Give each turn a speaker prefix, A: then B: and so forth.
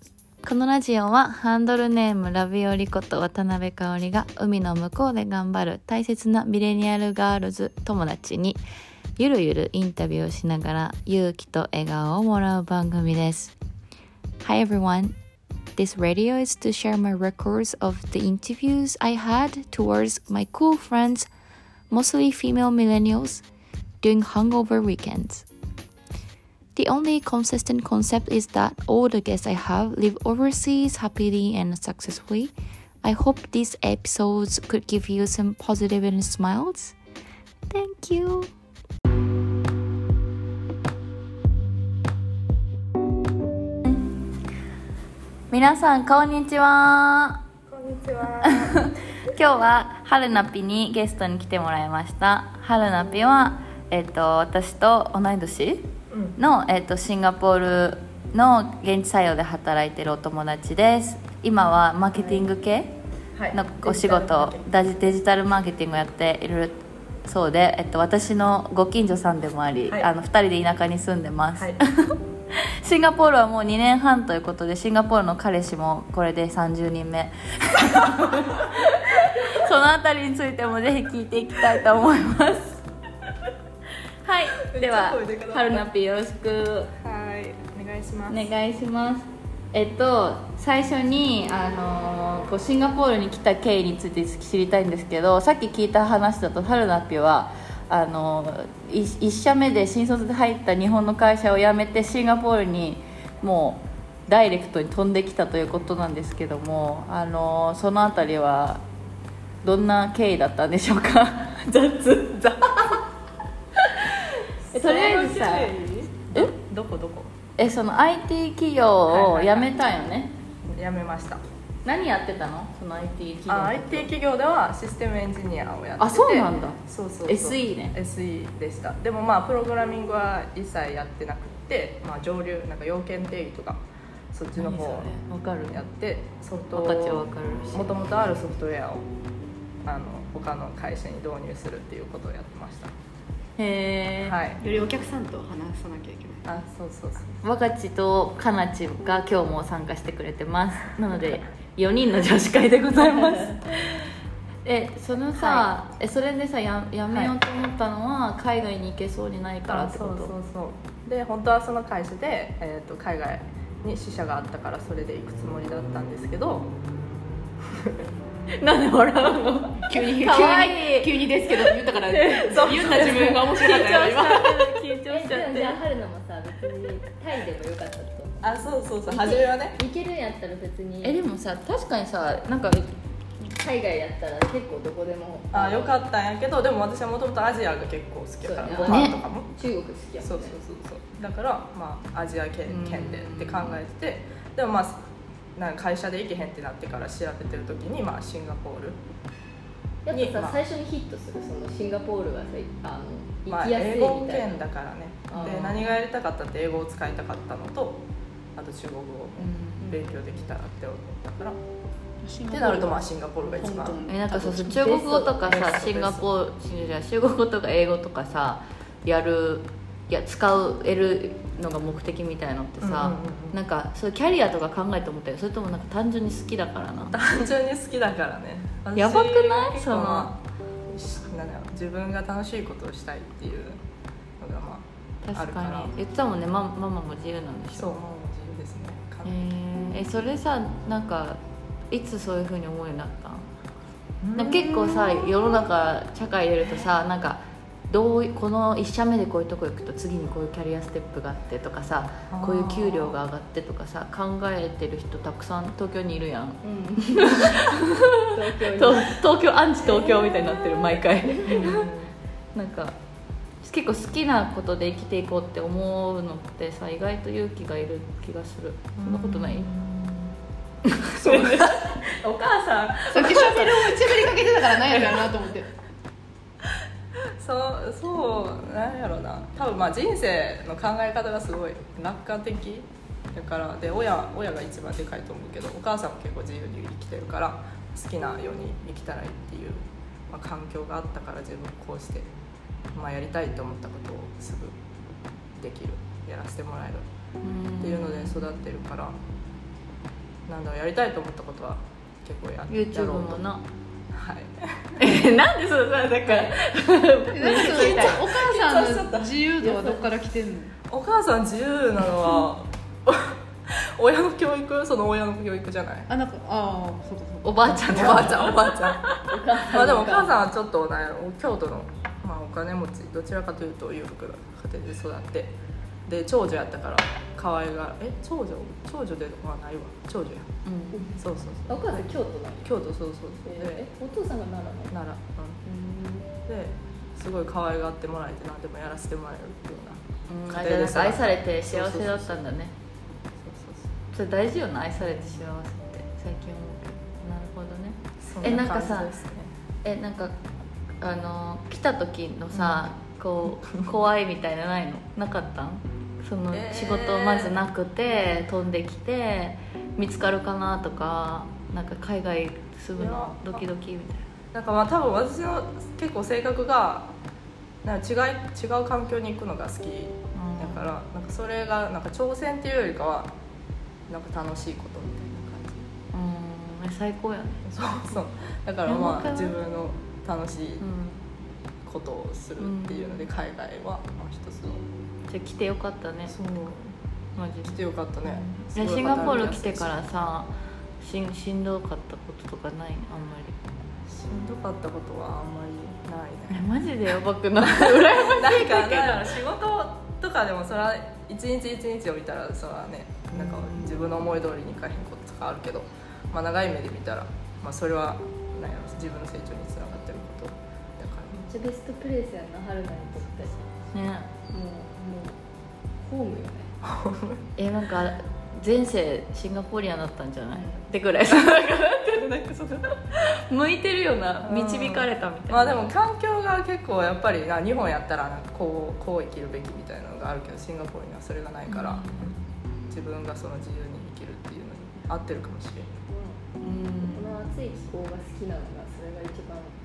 A: このラジオはハンドルネームラビオリこと渡辺香織が海の向こうで頑張る大切なミレニアルガールズ友達にゆるゆるインタビューをしながら勇気と笑顔をもらう番組です Hi everyone This radio is to share my records of the interviews I had towards my cool friends, mostly female millennials, during hungover weekends. The only consistent concept is that all the guests I have live overseas happily and successfully. I hope these episodes could give you some positive and smiles. Thank you. 皆さんこんにちは
B: こんにちは。
A: 今日は春なぴにゲストに来てもらいました春なぴは、えっと私と同い年
B: うん
A: の、えっとシンガポールの現地採用で働いてるお友達です今はマーケティング系
B: はい
A: のお仕事
B: デジ
A: ダジデジタルマーケティングをやっているそうで、えっと、私のご近所さんでもあり、
B: はい
A: あの2人で田舎に住んでます、
B: はい。
A: シンガポールはもう2年半ということでシンガポールの彼氏もこれで30人目 そのあたりについてもぜひ聞いていきたいと思いますはいでは
B: めっちゃ声でかかった
A: 春ナピーよろしく
B: はい。お願いしま
A: お
B: す。
A: 願いしますえっと最初にあのこうシンガポールに来た経緯について知りたいんですけどさっき聞いた話だと春ナピはあのい一社目で新卒で入った日本の会社を辞めてシンガポールにもうダイレクトに飛んできたということなんですけどもあのそのあたりはどんな経緯だったんでしょうか 雑雑えとりあえずさ
B: どどこどこ
A: えその IT 企業を辞めたんよね、
B: 辞めました。
A: 何やってたのその IT 企業
B: あ、IT 企業ではシステムエンジニアをやってて。
A: あそうなんだ
B: そうそうそう。
A: SE ね
B: SE でした。でもまあプログラミングは一切やってなくて、まあ上流なんか要件定義とかそっちの方を
A: わかる
B: やって、ソフト
A: 私はわかるし
B: もともとあるソフトウェアをあの他の会社に導入するっていうことをやってました。
A: へえ、
B: はい。
C: よりお客さんと話さなきゃいけない
B: あ、そうそうそう。
A: 若ちとかなちが今日も参加してくれてます なので4人の女子会でございます えそのさ、えそれでさややめようと思ったのは、海外に行けそうにないからってこと
B: そうそうそうで本当はその会社で、えー、と海外に支社があったからそれで行くつもりだったんですけど
A: なんで笑うの
C: 急に
A: かわいい
C: 急に急にですけどって言ったから言
B: そう
C: った自分が面白かったよ今
A: 緊張し
D: え
A: ち
D: で
A: ゃっ
D: もじゃあ
A: て
D: 春菜もさ別にタイでもよかったと
B: あそうそうそう初めはね
D: 行けるんやったら別に
A: えでもさ確かにさなんか
D: 海外やったら結構どこでも
B: あよかったんやけどでも私はもともとアジアが結構好きだから
D: そう
B: ご
D: や
A: な
B: 飯とかも、
D: 中国好きやも
B: そ
D: ん
B: うそうそうそうだからまあアジア圏
A: うん
B: 圏でって考えててでもまあなんか会社で行けへんってなってから調べてる時にまあシンガポール
D: やっぱ
B: まあ
D: さ最初にヒットするそのシンガポールはさあの
B: ま
D: 行
B: あ
D: きやすい
B: 英
D: み
B: 語
D: たい
B: 圏だ
D: な
B: からね
A: あー
B: で何がやりたかったって英語を使いたかったのとあと中国語を勉強できたらって思ったから、ってなるとまあシンガポールが一番
A: えなんかさ
B: あと
A: 中国語とか
B: ベス
A: さ
B: ト
A: シンガポールじゃあ中国語とか英語とかさやるいや使う得るのが目的みたいのってさ、
B: うんうんうんうん
A: なんかそうキャリアとか考えて思ったよそれともなんか単純に好きだからな
B: 単純に好きだからね私
A: やばくない
B: 結構まあしなんだろう自分が楽しいことをしたいっていうのがまああ
A: 確
B: る
A: からに言ってたもんねマママも自由なんでし
B: そう
A: ょ
B: もう自由ですねか
A: へええそれさなんかいつそういうふうに思うようになったんなんか結構さ世の中社会出るとさなんかどういこの1社目でこういうとこ行くと次にこういうキャリアステップがあってとかさ
B: あー
A: こういう給料が上がってとかさ考えてる人たくさん東京にいるやん
D: うん 東京に
A: と東京アンチ東京みたいになってる毎回なんか結構好きなことで生きていこうって思うのってさ意外と勇気がいる気がするそんなことないお母さん
C: さっきしゃべりを喋りかけてたからなんやろうなと 思って
B: そうそうなんやろうな多分まあ人生の考え方がすごい楽観的だからで親親が一番でかいと思うけどお母さんも結構自由に生きてるから好きなように生きたらいいっていう、まあ、環境があったから自分こうして、まあ、やりたいと思ったことをすぐできるやらせてもらえるっていうので育ってるからなんだろうやりたいと思ったことは結構やっや
A: YouTube
B: ろうと
A: もな
B: はい
A: えなんでそうさだから
C: お母さんの自由度はどっから来てんの
B: お母さん自由なのは親の教育その親の教育じゃない
C: あなんかああそうかそうか
A: おばあちゃ
B: お
A: ん
B: ば
A: が
B: あちゃんおばあちゃんまあでもお母さんはちょっとなんやろ京都の、まあ、お金持ちどちらかというと裕福な家庭で育ってで長女やったから可愛がえ長女長女ではないわ長女やそうそうそう
D: お母さん京都なの
B: 京都そうそうそうで
D: えお父さんが奈良なの
B: 奈良うんですごい可愛がってもらえて何でもやらせてもらえるっていうような
A: うん
B: 家
A: あ
B: 庭
A: じゃあ
B: で
A: なんか愛
B: 育
A: されて
B: そうそ
A: 幸
B: うそう
A: せだったんだね
B: そ
A: それ大事よな愛されて幸せって最近思うけどなるほどね
B: うそうそう
A: えなんか
B: そ
A: さ
B: な感じですね
A: えなんかあの来た時のさ、こう怖いみたいなないのなかったんその
B: えー
A: 仕事まずなくて、飛んできて見つかるかなとかなんか海外すぐ
B: いや
A: のドキドキみたい
B: なんかまあ多分私の結構性格がなんか違い違う環境に行くのが好き
A: な
B: だからなんかそれがなんか挑戦っていうよりかはなんか楽しいことみ
A: うんえ最高やね
B: たいな感じそうそうだからま
A: な
B: あ
A: んか
B: 自分の楽しい
A: うん
B: ことをするっていうので海外はまあ一つの
A: じゃあ来てよかったね
B: そう
A: マジで
B: 来てよかったね
A: いや
B: すご
A: シ
B: い
A: ンガ
B: 働き
A: ポール
B: や
A: 来
B: すいして
A: からさしんしんどかったこととかないあんまり
B: しんどかったことはあんまりないね
A: えマジでやばくない
B: なんかなんだろう仕事とかでもそれは一日一日を見たらそれはねなんか自分の思い通りにいかへんこととかあるけど、まあ、長い目で見たら、まあ、それはなんやろ自分の成長につながってることだか
D: めっちゃベストプレイスやな春菜にとっ
A: ね
D: てもうもうホームよね
A: えなんか前世シンガポリアンだったんじゃないってぐらい なんかなんかその向いてるような
B: うん
A: 導かれたみたいな
B: ら、まあ、でも環境が結構やっぱりな日本やったらなんかこうこう生きるべきみたいなのがあるけどシンガポールにはそれがないから、自分がその自由に生きるっていうのに合ってるかもしれない、
A: うん
D: この暑い気候が好きなのがそれが一番